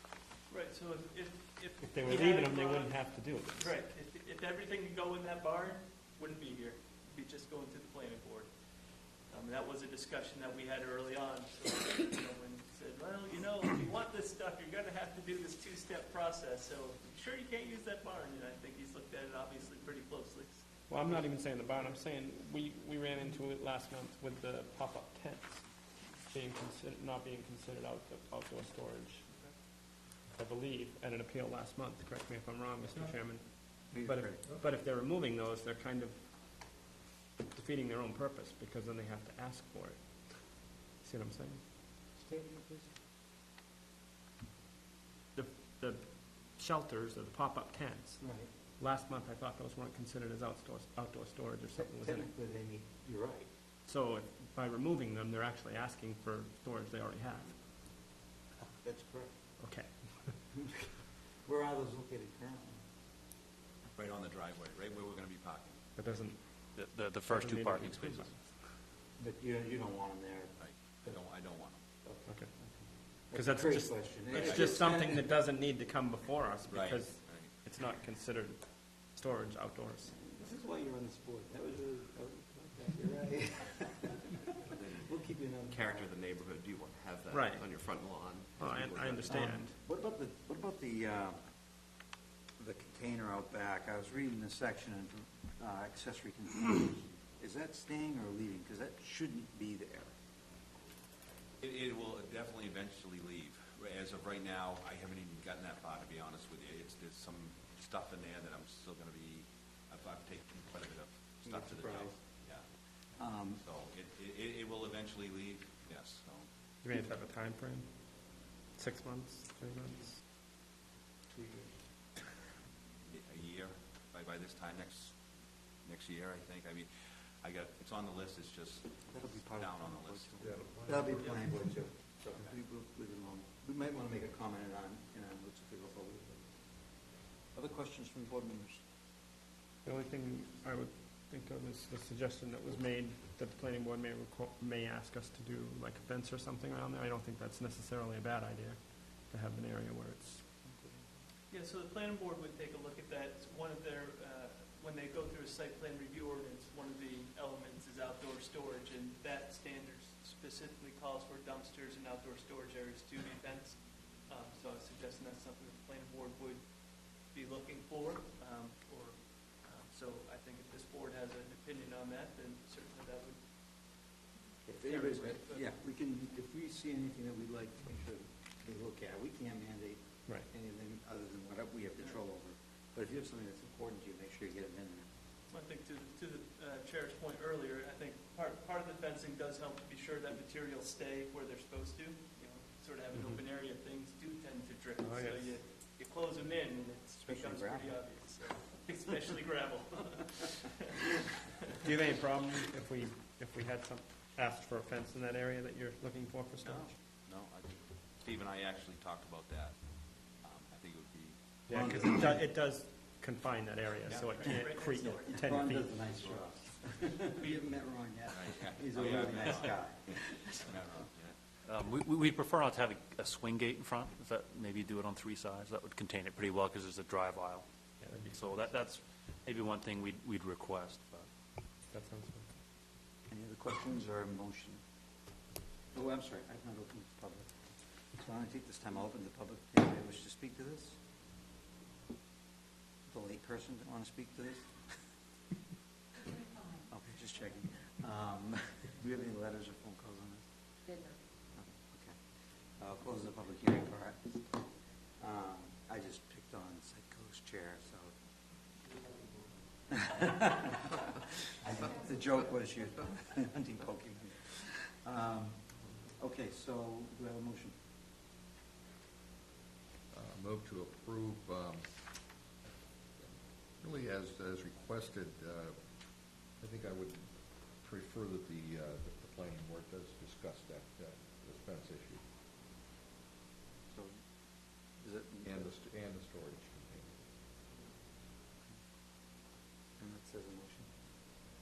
Right, so if, if. If they were we had leaving a them, they barn- wouldn't have to do it. Right, if, if everything could go in that barn, wouldn't be here, It'd be just going to the planning board. Um, that was a discussion that we had early on, so, you know, when it said, well, you know, if you want this stuff, you're gonna have to do this two-step process, so I'm sure you can't use that barn, and I think he's looked at it obviously pretty closely. Well, I'm not even saying the barn, I'm saying, we, we ran into it last month with the pop-up tents being considered, not being considered outdoor, outdoor storage, I believe, at an appeal last month, correct me if I'm wrong, Mr. Chairman. But if, Oh, but if they're removing those, they're kind of defeating their own purpose, because then they have to ask for it. See what I'm saying? The, the shelters or the pop-up tents, last month I thought those weren't considered as outdoor, outdoor storage or something was in it. Technically, they need, you're right. So if- by removing them, they're actually asking for storage they already have. That's correct. Okay. Where are those located currently? Right on the driveway, right where we're gonna be parking. That doesn't. The- The, the first doesn't need to be two parking approved spaces. But you, you don't want them there. I, I don't, I don't want them. by- Okay. 'Cause That's a that's great just- question. It's just something that doesn't need to come before us Right, because right. it's not considered storage outdoors. This is why you're on this board. That was really, that was- okay, you're right. We'll keep you on. character of the neighborhood, do you want to have that Right. on your front lawn? Oh, I, I understand. um, What about the, what about the, uh, the container out back? I was reading this section on uh, accessory containers. Is that staying or leaving? Because that shouldn't be there. It, it will definitely eventually leave. As of right now, I haven't even gotten that far, to be honest with you. It's, there's some stuff in there that I'm still gonna be, I've, I've taken quite a bit of stuff to the job. Surprise. Yeah, Um, so it, it- it, it will eventually leave, yes, so. You may have to have a time frame. Six months, three months. a year, by, by this time next, next year, I think. I mean, I got, it's on the list, it's just That'll be part of. down on the list. That'll be planning board too. So we, we'll leave it alone. We might want to make a comment on, and on what's to go forward. Other questions from board members? The only thing I would think of is the suggestion that was made, that the planning board may requ may ask us to do like a fence or something around there. I don't think that's necessarily a bad idea, to have an area where it's, Yeah, so the planning board would take a look at that. It's one of their, uh, when they go through a site plan review ordinance, one of the elements is outdoor storage, and that standard specifically calls for dumpsters and outdoor storage areas to be fenced. Um, So I was suggesting that's something that the planning board would be looking for, um, or, um, so I think if this board has an opinion on that, then certainly that would If anybody's got, yeah, we can, if we see anything that we'd like to make sure they look at, we can't mandate right. anything other than what we have control over. But if you have something that's important to you, make sure you get it in there. I think to, to the uh, chair's point earlier, I think part, part of the fencing does help to be sure that materials stay where they're supposed to. You know, sort of have an Mhm. open area, things do tend to drip. Oh, So yes. you, you close them in and it Especially becomes pretty gravel. obvious, so, especially gravel. Do you have any problem if we, if we had some, asked for a fence in that area that you're looking for for storage? No, I, Steve and I actually talked about that. Um, I think it would be, Yeah, because it does, it does confine that area, so it Yeah. can't creep Right next ten Ron feet. does a nice job. We haven't met Ron yet. right, yeah. He's a Oh, yeah, really yeah, nice guy. yeah, no, yeah. Um, we- We, we prefer not to have a- a swing gate in front, if that, maybe do it on three sides, that would contain it pretty well, because there's a drive aisle. Yeah, that'd be- So that, that's maybe one thing we'd, we'd request, but. That sounds good. Any other questions or a motion? Oh, I'm sorry, I've not opened the public. So I take this time, I'll open the public, anybody wish to speak to this? The late person that want to speak to this? Okay, just checking. Um, Do we have any letters or phone calls on this? No, Okay. I'll close the public hearing part. Um, I just picked on Psycho's chair, so. I think The joke was you hunting Pokemon. Um, Okay, so do I have a motion? Uh, Move to approve, um, really as, as requested, uh, I think I would prefer that the, uh, that the planning board does discuss that, uh, the fence issue So, is it? and the, st- and the